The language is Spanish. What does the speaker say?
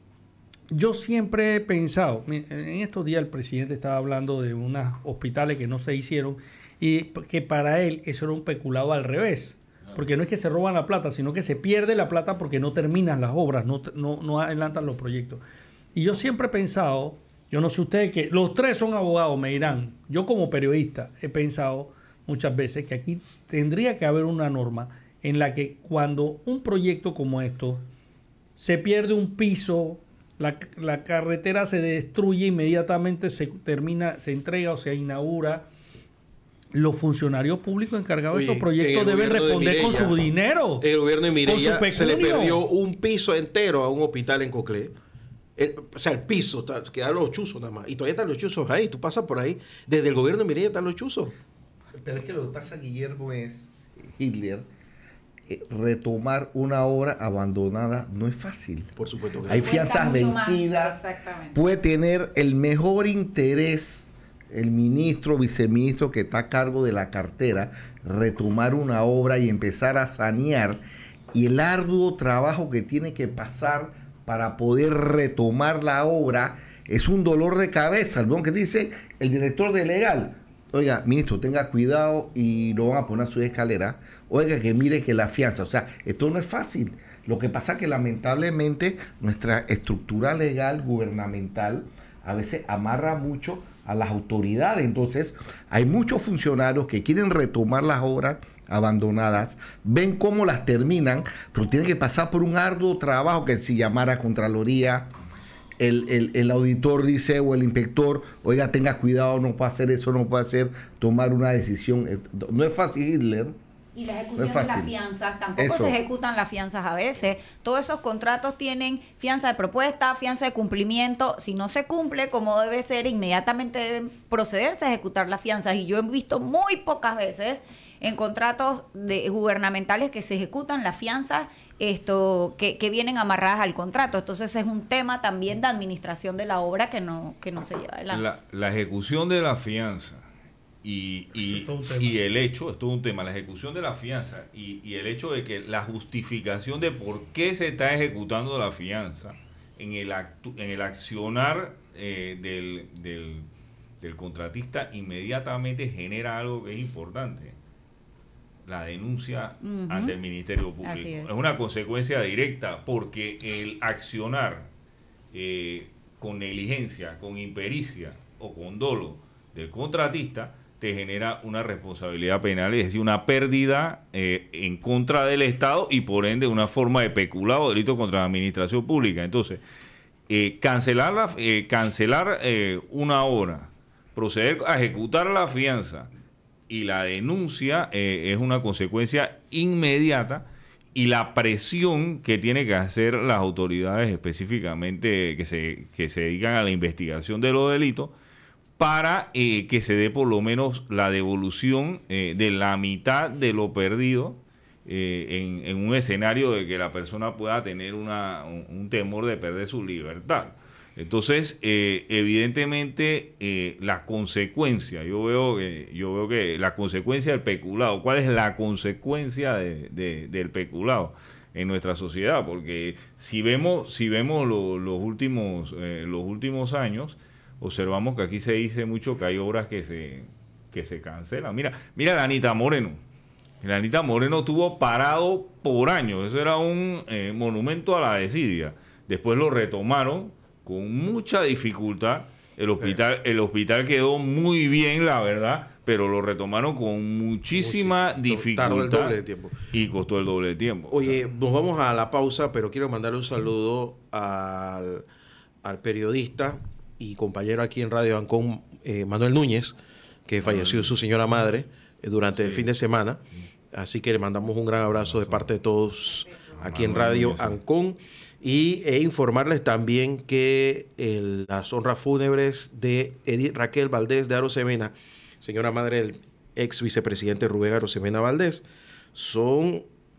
yo siempre he pensado, en estos días el presidente estaba hablando de unos hospitales que no se hicieron y que para él eso era un peculado al revés. Porque no es que se roban la plata, sino que se pierde la plata porque no terminan las obras, no, no adelantan los proyectos. Y yo siempre he pensado, yo no sé ustedes que los tres son abogados, me dirán, yo como periodista he pensado muchas veces que aquí tendría que haber una norma en la que cuando un proyecto como esto se pierde un piso, la, la carretera se destruye inmediatamente, se termina, se entrega o se inaugura. Los funcionarios públicos encargados Oye, de esos proyectos deben de responder con su dinero. El gobierno de su se le perdió un piso entero a un hospital en Coclé. El- o sea, el piso, quedaron los chuzos nada más. Y todavía están los chuzos ahí. Tú pasas por ahí. Desde el gobierno de Mireya están los chuzos. Pero es que lo que pasa, Guillermo, es Hitler. eh, retomar una obra abandonada no es fácil. Por supuesto que Hay fianzas más. vencidas. Exactamente. Puede tener el mejor interés el ministro, viceministro que está a cargo de la cartera, retomar una obra y empezar a sanear y el arduo trabajo que tiene que pasar para poder retomar la obra es un dolor de cabeza. Lo que dice el director de legal. Oiga, ministro, tenga cuidado y lo van a poner a su escalera. Oiga, que mire que la fianza. O sea, esto no es fácil. Lo que pasa es que lamentablemente nuestra estructura legal gubernamental a veces amarra mucho a las autoridades. Entonces, hay muchos funcionarios que quieren retomar las obras abandonadas, ven cómo las terminan, pero tienen que pasar por un arduo trabajo que si llamara Contraloría, el, el- el auditor dice o el inspector, oiga, tenga cuidado, no puede hacer eso, no puede hacer, tomar una decisión. Eh, No es fácil, Hitler. Y la ejecución de las fianzas, tampoco Eso. se ejecutan las fianzas a veces. Todos esos contratos tienen fianza de propuesta, fianza de cumplimiento. Si no se cumple como debe ser, inmediatamente deben procederse a ejecutar las fianzas. Y yo he visto muy pocas veces en contratos de, gubernamentales que se ejecutan las fianzas esto, que, que vienen amarradas al contrato. Entonces es un tema también de administración de la obra que no, que no se lleva adelante. La, la ejecución de la fianza y, y- es el hecho, es todo un tema, la ejecución de la fianza y, y el hecho de que la justificación de por qué se está ejecutando la fianza en el, actu- en el accionar eh, del, del- del contratista inmediatamente genera algo que es importante. La denuncia ante el Ministerio Público. Es. es una consecuencia directa porque el accionar eh, con negligencia, con impericia o con dolo del contratista, te genera una responsabilidad penal, es decir, una pérdida eh, en contra del Estado y por ende una forma de peculado delito contra la administración pública. Entonces, eh, cancelar, la, eh, cancelar eh, una obra, proceder a ejecutar la fianza y la denuncia eh, es una consecuencia inmediata y la presión que tiene que hacer las autoridades específicamente que se, que se dedican a la investigación de los delitos para eh, que se dé por lo menos la devolución eh, de la mitad de lo perdido en, en un escenario de que la persona pueda tener una, un, un temor de perder su libertad. Entonces, eh, evidentemente, eh, la consecuencia, yo veo, que, yo veo que la consecuencia del peculado, ¿cuál es la consecuencia de- de- del peculado en nuestra sociedad? Porque si vemos, si vemos lo- los, últimos, eh, los últimos años, observamos que aquí se dice mucho que hay obras que se, que se cancelan. Mira, mira la Anita Moreno. La Anita Moreno estuvo parado por años. Eso era un eh, monumento a la desidia. Después lo retomaron con mucha dificultad. El hospital, el hospital quedó muy bien, la verdad, pero lo retomaron con muchísima Muchísimo. dificultad. El doble de tiempo. Y costó el doble de tiempo. Oye, nos vamos a la pausa, pero quiero mandarle un saludo al, al periodista y compañero aquí en Radio Ancón, eh, Manuel Núñez, que falleció su señora madre eh, durante el fin de semana. Así que le mandamos un gran abrazo de parte de todos aquí en Radio. Ancón. Y e informarles también que las honras fúnebres de Edith Raquel Valdés de Arosemena, señora madre del ex vicepresidente Rubén Arosemena Valdés, son